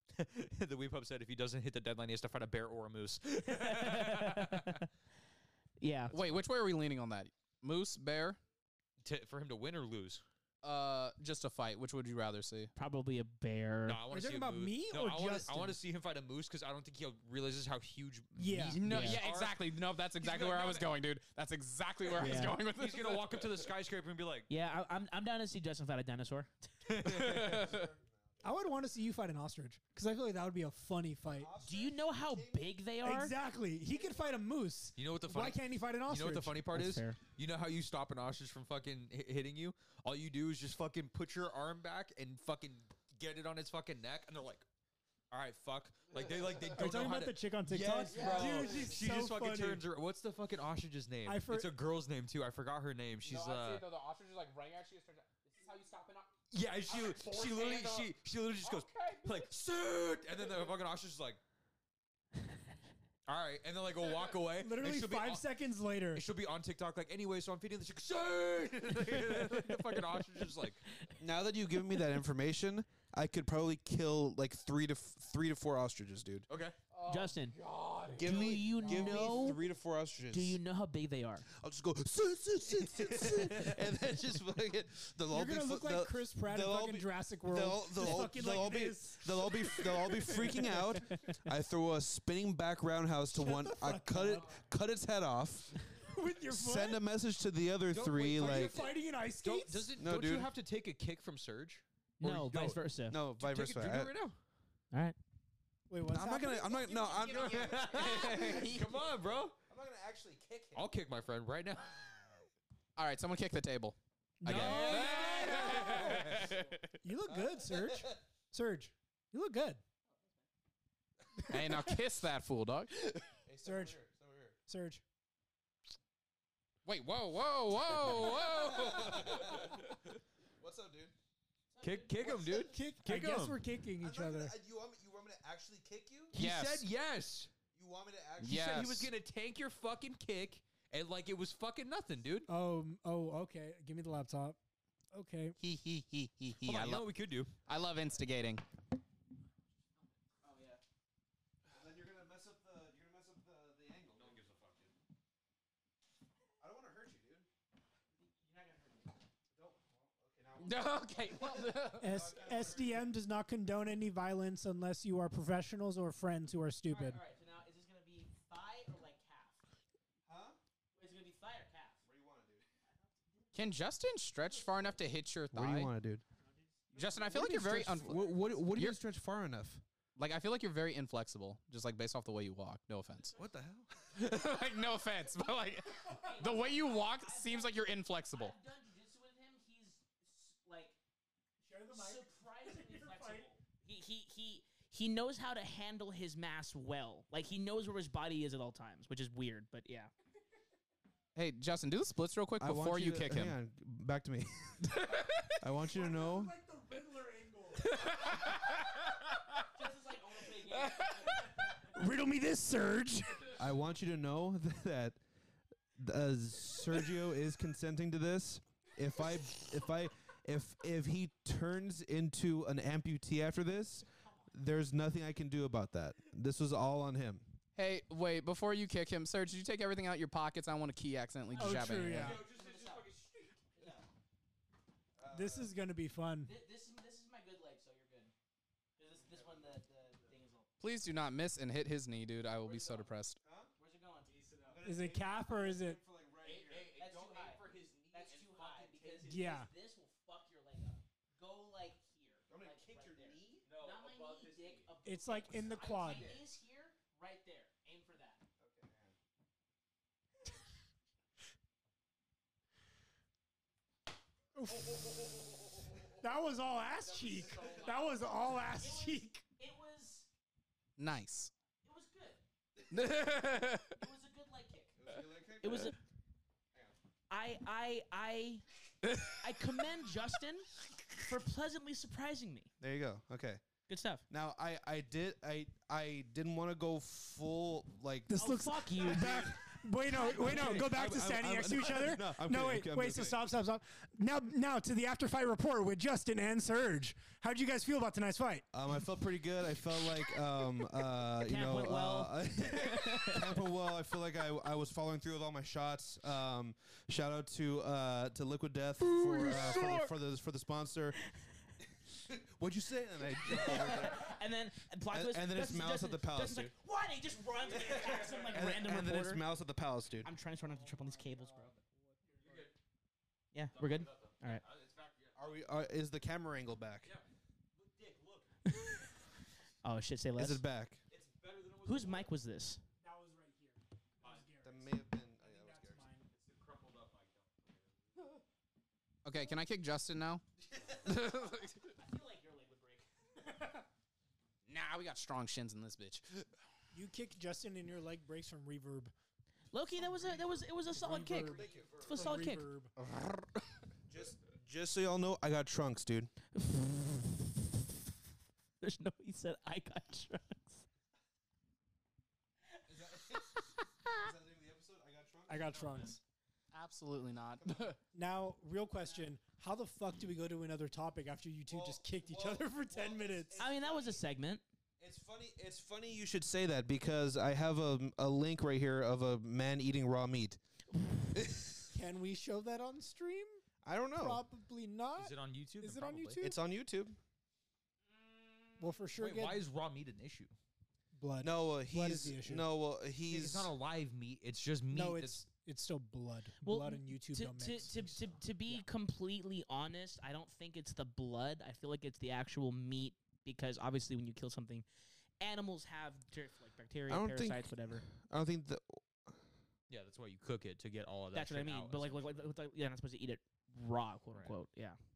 the Weepub said if he doesn't hit the deadline, he has to fight a bear or a moose. yeah. Wait, which way are we leaning on that? Moose, bear, to, for him to win or lose. uh, just a fight. Which would you rather see? Probably a bear. No, I want you to see talking a about moose. me no, or I wanna, I Justin? want to see him fight a moose because I don't think he realizes how huge. Yeah. meat- No, Yeah. yeah, Are- exactly. No, that's exactly gonna- where I no, was no. going, dude. That's exactly where I was Yeah. going with this. He's gonna walk up to the skyscraper and be like, Yeah, I, I'm I'm down to see Justin fight a dinosaur. I would want to see you fight an ostrich because I feel like that would be a funny fight. Do you know how big they are? Exactly. He could fight a moose. "You know what the Why funny? can't he fight an You ostrich? know what the funny part That's is? fair. You know how you stop an ostrich from fucking hi- hitting you? All you do is just fucking put your arm back and fucking get it on its fucking neck, and they're like, "All right, fuck." Like they like they Are you don't know talking how to. about the chick on TikTok? Yes, bro. Dude, she's she so just fucking funny. turns her. What's the fucking ostrich's name? I for- it's a girl's name too. I forgot her name. She's uh, the ostrich is like running at you. This is how you stop an ostrich. yeah. and She I she forced my literally hand she up. she literally just goes like suit, and then the fucking ostrich is like, all right, and then like will walk away. and Literally she'll be five on- seconks later. and She'll be on TikTok like anyway, so I'm feeding the chick. Suit! the fucking ostrich is like, Now that you've given me that information, I could probably kill like three to f- three to four ostriches, dude. okay, Justin, Give Do me, you give know- me three to four ostriches. do you know how big they are? I'll just go "Suit, suit, suit, suit, suit," and then just fucking. They'll all You're be gonna fu- look like they'll- Chris Pratt in they'll all fucking be- Jurassic They'll, World. all- they'll, Just all- fucking they'll like all be this. they'll all be they'll all be freaking out. I throw a spinning back roundhouse to one. I cut it cut its head off. with your foot. Send a message to the other Don't- three wait, are you Are you like fighting in ice don't skates? does it? No, don't you dude. have to take a kick from Surge? Or No, yo- vice versa. No, vice Take a versa. drink I- of it right now. All Wait, what's I'm not gonna. I'm not. No, I'm. I'm not Come on, bro. gonna actually kick him. I'll kick my friend right now. All right, someone kick the table. right. Again. You look good, Serge. Serge, you look good. hey, now kiss that fool, dog. Serge. Serge. Wait, whoa, whoa, whoa, whoa. What's up, dude? kick, kick him, dude. Kick, Kick I guess 'em. we're kicking each other. you, want me, you want me to actually kick you? He Yes. said yes. You want me to He Yeah. said he was Yes. gonna tank your fucking kick, and like it was fucking nothing, dude. Oh, m- oh, okay. Give me the laptop. Okay. He, he, he, he, he. Hold on, I, you know lo- what we could do? I love instigating. Then you're gonna mess up the. You're gonna mess up the, the angle. No one gives a fuck, dude. I don't want to hurt you, dude. okay. well, S- SDM does not condone any violence unless you are professionals or friends who are So stupid. now is this gonna be thigh or like calf? Huh? Is it gonna be thigh or calf? What do you want to do? Can Justin stretch far enough to hit your thigh? What do you want to do? Justin, I feel like you're very un- What, what, what do you You're- stretch far enough? like I feel like you're very inflexible, just like based off the way you walk. No offense. What the hell? like no offense, but like the way you walk seems like you're inflexible. I've done jujitsu with him. He's like surprisingly flexible. He he he. He knows how to handle his mass well. Like he knows where his body is at all times, which is weird, but yeah. Hey, Justin, do the splits real quick I want before you, to- kick hang him. on, back to me. I want you to know. Riddle me this, Surge. I want you to know that uh, Sergio is consenting to this. If I, if I, if if he turns into an amputee after this, there's nothing I can do about that. This was all on him. Hey, wait, before you kick him, Serge, did you take everything out your pockets? I want a key accidentally Oh, jab true, in. yeah. This is gonna be fun. This, this is this is my good leg, so you're good. This this one the, the thing is all. Please do not miss and hit his knee, dude. I will be so depressed. Where's it going? Is it calf or is That's it? too high. That's too high because his- Yeah. this will fuck your leg up. Go like here. I'm gonna kick your knee. No, not my knee, dick. above- It's like in the I- My quad. knee is here, right there. Aim for that. That was all ass cheek. That was all ass cheek. It was Nice. it was good. Wait, It was a good leg kick. It was a I I I I commend Justin for pleasantly surprising me. There you go. Okay. Good stuff. Now I I did I I didn't want to go full like This Oh, looks fuck you. back. Wait no, wait no. Go back I'm- to I'm- standing I'm- next to each no, other. no, I'm no kidding, wait, I'm wait. just So kidding. stop, stop, stop. Now, now to the after fight report with Justin and Serge. How would you guys feel about tonight's fight? Um, I felt pretty good. I felt like um, uh, you Camp know, went well. uh, camp went well. I feel like I, I was following through with all my shots. Um, shout out to uh, to Liquid Death for, uh, for, for the for the sponsor. What'd you say? And I, And then plot And- twist, and then it's Dustin- mouse Dustin- at the palace, Dustin's like, what? And he just runs and attacks some like and, random and then reporter. it's Mouse at the Palace, dude. I'm trying to not to trip on these cables, bro. Yeah, we're good. All right. Are we? Are, is the camera angle back? Oh shit, say less. Is it back? Whose mic was this? That was right here. That may have been. Oh, yeah, that was Garrett's. okay, can I kick Justin now? I feel like your leg would break. Nah, we got strong shins in this bitch. You kick Justin and your leg breaks from reverb. Loki, that was a that was it was a solid kick. Reverb. It was a solid kick. Reverb. Just just so y'all know, I got trunks, dude. There's no. He said I got trunks. I got trunks. Absolutely not. Now, real question: How the fuck do we go to another topic after you two just kicked each other for ten minutes? I mean, that was a segment. It's funny. It's funny you should say that because I have a, a link right here of a man eating raw meat. Can we show that on stream? I don't know. Probably not. Is it on YouTube? Is Then it on probably. YouTube? It's on YouTube. We'll for sure Wait, get why is raw meat an issue? blood. No, uh, What he's is the issue? no, uh, he's It's not a live meat. It's just meat. no, that's- it's it's still blood. Well, blood n- and YouTube to, don't to, mix. to, to, to be yeah. completely honest, I don't think it's the blood. I feel like it's the actual meat because obviously when you kill something, animals have dirt, like bacteria, I don't think- parasites, whatever. I don't think the Yeah, that's why you cook it to get all of that. That's what I shit mean. out, But like, like, like, like, yeah, I'm not supposed to eat it raw, quote Right. unquote. Yeah.